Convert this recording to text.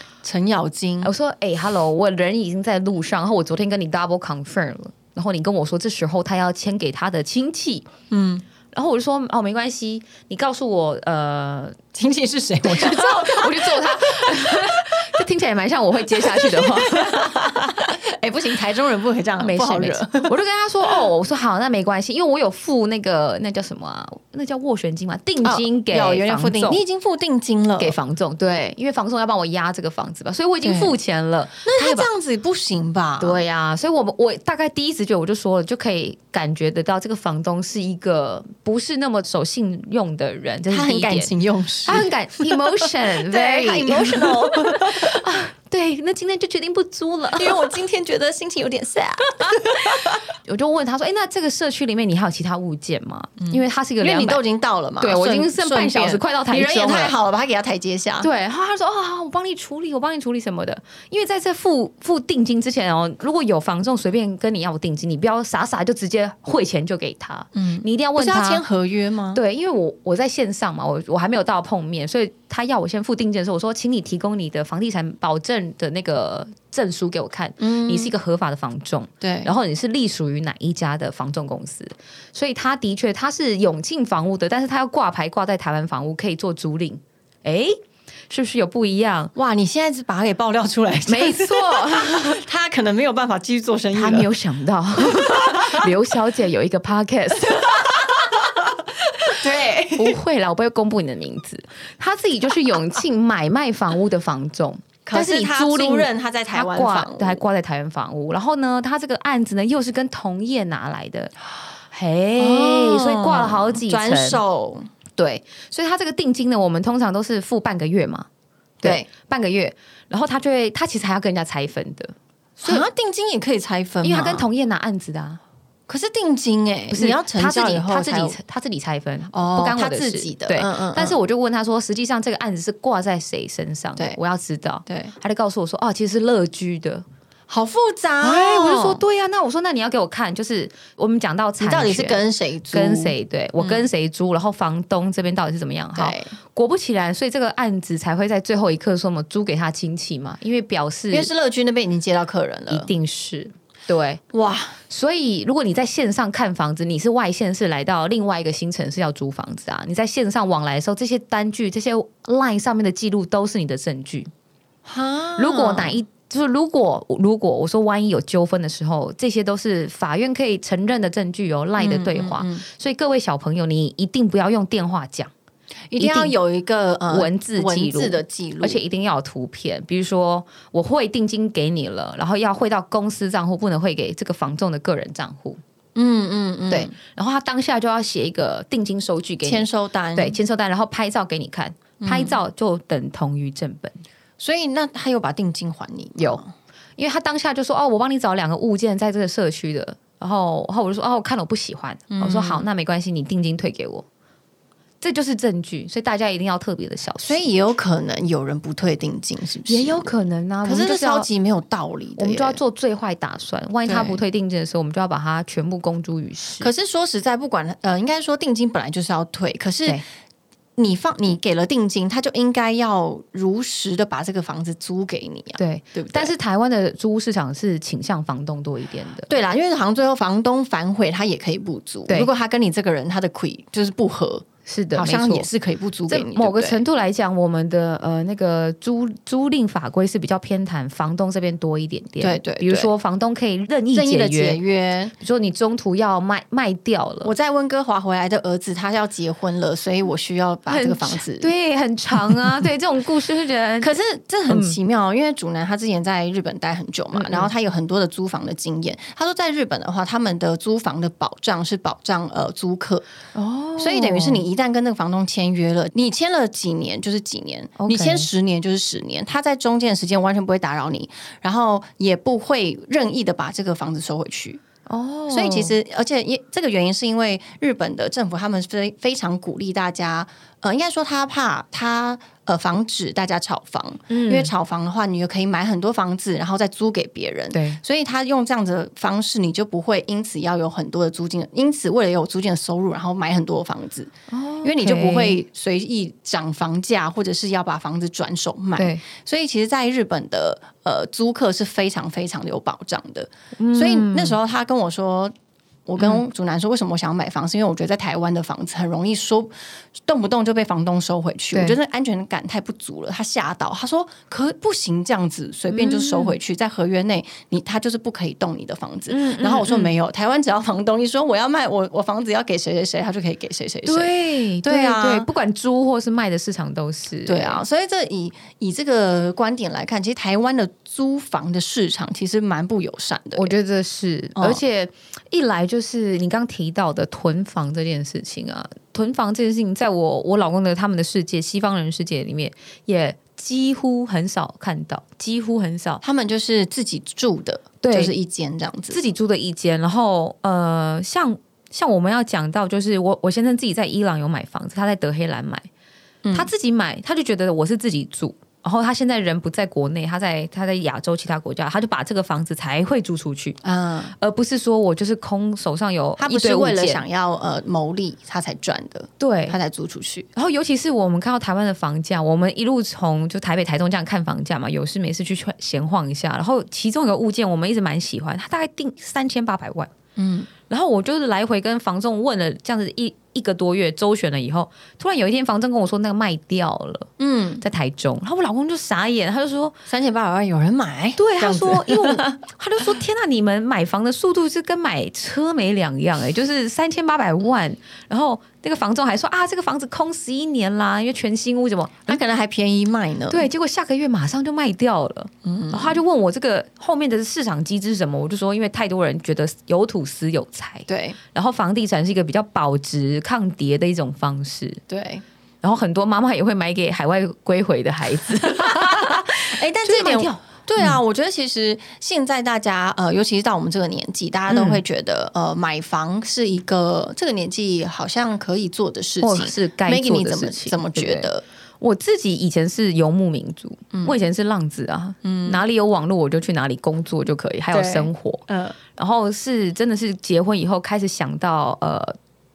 程咬金，我说：“哎、h e l l o 我人已经在路上，然后我昨天跟你 double confirm 了，然后你跟我说这时候他要签给他的亲戚，嗯，然后我就说哦，没关系，你告诉我，呃，亲戚是谁？我就揍，我就 揍他，这听起来蛮像我会接下去的话，哎，不行，台中人不可以这样，没不事好没惹事。，我就跟他说哦，我说好，那没关系，因为我有付那个那叫什么啊，那叫斡旋金嘛，定金给哦有有点房付定，仲你已经付定金了，给房仲，对，因为房仲要帮我押这个房子吧，所以我已经对付钱了，那也他把这样子不行吧？，对呀、所以我们我大概第一直觉我就说了，就可以感觉得到这个房东是一个不是那么守信用的人，这是他第很一点感。情用事他。很感 emotion，啊对他 very emotional， 对。那今天就决定不租了。 因为我今天觉得心情有点 sad，我就问他说：“哎，那这个社区里面你还有其他物件吗？因为它是一嗯个因为两你百都已经到了嘛，对我已经顺剩半小时顺便快到台中你了人也太好了吧，把他给他台阶下，对，然后他说：“哦，好，好我帮你处理，我帮你处理什么的。”因为在这付付定金之前哦，如果有房仲随便跟你要定金，你不要傻傻就直接汇钱就给他，嗯，你一定要不问是啊他要签合约吗？对，因为我我在线上嘛，我我还没有到碰面，所以他要我先付定金的时候，我说，请你提供你的房地产保证的那个证书给我看，你是一个合法的房仲，对，然后你是隶属于哪一家的房仲公司，所以他的确他是永庆房屋的，但是他要挂牌挂在台湾房屋可以做租赁，诶，是不是有不一 样？哇，你现在是把他给爆料 出来，没错，他可能没有办法继续做生意了。他 没有想到 刘小姐有一个 podcast。对，不会啦，我不会公布你的名字。他自己就是永庆买卖房屋的房 仲，可但是是你他租赁赁他在台湾他挂房屋对还挂在台湾房屋。然后呢，他这个案子呢又是跟同业拿来的。嘿，哦所以挂了好几层转手，对，所以它这个定金呢，我们通常都是付半个月嘛，对半个月，然后他就会，他其实还要跟人家拆分的，所以啊定金也可以拆分吗，因为他跟同业拿案子的啊，可是定金哎、不是你要成他自交己以后他自才有己他自己拆分，哦不干我他的自事己的对，嗯嗯嗯但是我就问他说，实际上这个案子是挂在谁身上？啊对我要知道。对，他就告诉我说，哦，其实是乐居的。好复杂、哦。哎，我就说，对呀、那我说那你要给我看，就是我们讲到你产到底是权跟谁租？跟？谁？对我跟谁租，然后房东这边到底是怎么样？好，对，果不其然，所以这个案子才会在最后一刻说我们租给他亲戚嘛，因为表示因为是呃乐居那边已经接到客人一了。定是对。哇，所以如果你在线上看房子，你是外县市来到另外一个新城市要租房子啊，你在线上往来的时候，这些单据、这些 LINE 上面的记录都是你的证据。哈如果哪一就是如果如果我说万一有纠纷的时候，这些都是法院可以承认的证据哦，LINE 的对话。所以各位小朋友，你一定不要用电话讲。一定要有一个呃文字文记录字的记录，而且一定要有图片，比如说我汇定金给你了，然后要汇到公司账户，不能汇给这个房仲的个人账户。嗯嗯嗯，对，，然后他当下就要写一个定金收据给签你，收单对，。签收单，然后拍照给你看，嗯拍照就等同于正本。所以那他有把定金还你吗？有因为他当下就说：“哦，我帮你找两个物件在这个社区的。”然后，然后我就说：“哦，我看了我不喜欢。嗯我说：“好，那没关系，你定金退给我。”这就是证据，所以大家一定要特别的小心。所以也有可能有人不退定金，是不是？也有，可能啊，可我是们这就是要超级没有道理的耶。我们就要做最坏打算。万一他对不退定金的时候，我们就要把它全部公诸于世。可是说实在，不管呃，应该说定金本来就是要退，可是对你放你给了定金，他就应该要如实的把这个房子租给你啊，对，对不对？但是台湾的租屋市场是倾向房东多一点的。对啦，因为好像最后房东反悔，他也可以不租。对如果他跟你这个人他的亏就是不合，是的，好像没错也是可以不租在给你。某个对不对程度来讲，我们的呃那个租租赁法规是比较偏袒房东这边多一点点。对对对比如说房东可以任意任意解的约，解约。比如说你中途要卖卖掉了，我在温哥华回来的儿子，他要结婚了，所以我需要把这个房子。，对很长 啊，对这种故事就觉得可是这很奇妙，因为主男他之前在日本待很久嘛嗯，嗯然后他有很多的租房的经验。他说，在日本的话，他们的租房的保障是保障呃租客，哦所以等于是你一旦跟那个房东签约了，你签了几年就是几年 OK 你签十年就是十年，他在中间的时间完全不会打扰你，然后也不会任意的把这个房子收回去。哦，所以其实，而且也这个原因是因为日本的政府他们非非常鼓励大家，呃，应该说他怕他呃防止大家炒房，嗯因为炒房的话，你就可以买很多房子，然后再租给别人。对所以他用这样子的方式，你就不会因此要有很多的租金，因此为了有租金的收入，然后买很多的房子，哦因为你就不会随意涨房价，或者是要把房子转手卖。对。所以其实，在日本的呃租客是非常非常有保障的。所以那时候他跟我说。我跟主男说，为什么我想要买房，是因为我觉得在台湾的房子很容易说，动不动就被房东收回去，对我觉得安全感太不足了。他吓到，他说：“可不行，这样子随便就收回去，在合约内，你他就是不可以动你的房子。然后我说：“没有，台湾只要房东一说我要卖我我房子要给谁谁谁，他就可以给谁谁谁。”对对啊对，不管租或是卖的市场都是对啊，，所以这以以这个观点来看，其实台湾的租房的市场其实蛮不友善的。我觉得这是，哦而且一来就是你刚提到的囤房这件事情啊，囤房这件事情，在我我老公的他们的世界，西方人世界里面也。几乎很少看到，几乎很少他们就是自己住的，对就是一间这样子。自己租的一间。然后呃，像像我们要讲到，就是我我先生自己在伊朗有买房子，他在德黑兰买，他自己买，他就觉得我是自己住。然后他现在人不在国内，他在他在亚洲其他国家，他就把这个房子才会租出去。嗯，而不是说我就是空手上有他一不堆是物为了件想要呃牟利他才赚的，对他。才租出去。然后尤其是我们看到台湾的房价，我们一路从就台北、台中这样看房价嘛，有事没事去闲晃一下。然后其中有个物件我们一直蛮喜欢，它大概定三千八百万，嗯。然后我就是来回跟房仲问了这样子一一个多月，周旋了以后，突然有一天房仲跟我说那个卖掉了，嗯，在台中。然后我老公就傻眼，他就说三千八百万有人买，对，这他样子说，因 为我他就说，天呐，你们买房的速度是跟买车没两样哎、就是三千八百万，然后那个房仲还说啊，这个房子空十一年啦，因为全新屋怎么。他可能还便宜卖呢。对，结果下个月马上就卖掉了。嗯然后他就问我这个后面的市场机制是什么，我就说因为太多人觉得有土司有财。对然后房地产是一个比较保值、抗跌的一种方式。对，然后很多妈妈也会买给海外归回的孩子，哎，但就这是一点卖掉嗯对啊，我觉得其实现在大家呃，尤其是到我们这个年纪，大家嗯都会觉得、呃，买房是一个这个年纪好像可以做的事 或情。是该 Maggie，做你的怎么事情。怎么对不觉对得？我自己以前是游牧民族，嗯我以前是浪子啊，哪里有网络我就去哪里工作就可以，还有对生活。呃，然后是真的是结婚以后开始想到呃